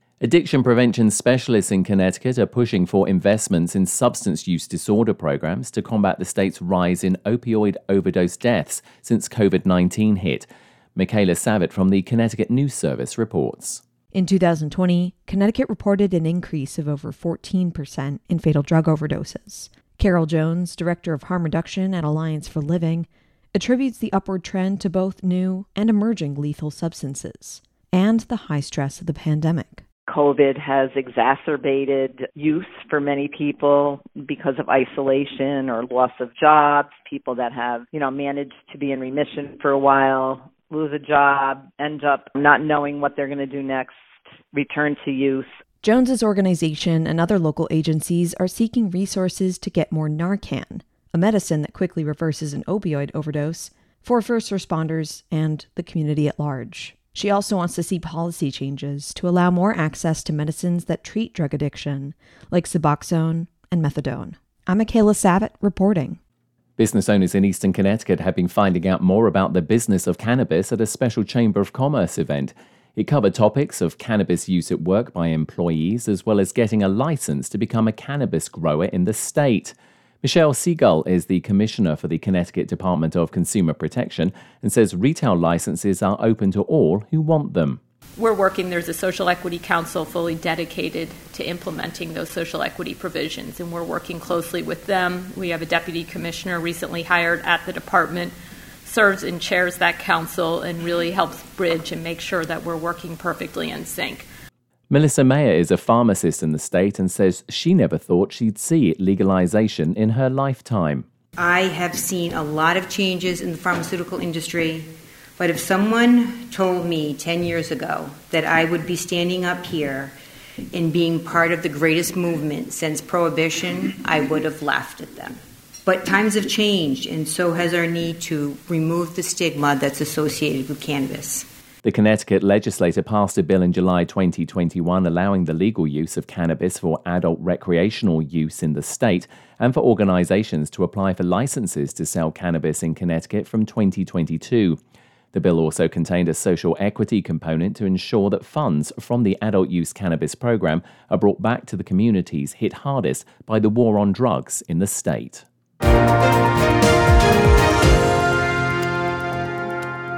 Addiction prevention specialists in Connecticut are pushing for investments in substance use disorder programs to combat the state's rise in opioid overdose deaths since COVID 19 hit. Michaela Savitt from the Connecticut News Service reports. In 2020, Connecticut reported an increase of over 14% in fatal drug overdoses. Carol Jones, director of harm reduction at Alliance for Living, attributes the upward trend to both new and emerging lethal substances and the high stress of the pandemic. COVID has exacerbated use for many people because of isolation or loss of jobs, people that have, you know, managed to be in remission for a while lose a job, end up not knowing what they're going to do next, return to use. Jones's organization and other local agencies are seeking resources to get more Narcan, a medicine that quickly reverses an opioid overdose, for first responders and the community at large. She also wants to see policy changes to allow more access to medicines that treat drug addiction, like Suboxone and Methadone. I'm Michaela Savitt reporting. Business owners in eastern Connecticut have been finding out more about the business of cannabis at a special Chamber of Commerce event. It covered topics of cannabis use at work by employees, as well as getting a license to become a cannabis grower in the state. Michelle Seagull is the commissioner for the Connecticut Department of Consumer Protection and says retail licenses are open to all who want them we're working, there's a social equity council fully dedicated to implementing those social equity provisions, and we're working closely with them. We have a deputy commissioner recently hired at the department, serves and chairs that council, and really helps bridge and make sure that we're working perfectly in sync. Melissa Mayer is a pharmacist in the state and says she never thought she'd see legalization in her lifetime. I have seen a lot of changes in the pharmaceutical industry but if someone told me 10 years ago that I would be standing up here and being part of the greatest movement since Prohibition, I would have laughed at them. But times have changed, and so has our need to remove the stigma that's associated with cannabis. The Connecticut legislature passed a bill in July 2021 allowing the legal use of cannabis for adult recreational use in the state and for organizations to apply for licenses to sell cannabis in Connecticut from 2022. The bill also contained a social equity component to ensure that funds from the adult use cannabis program are brought back to the communities hit hardest by the war on drugs in the state.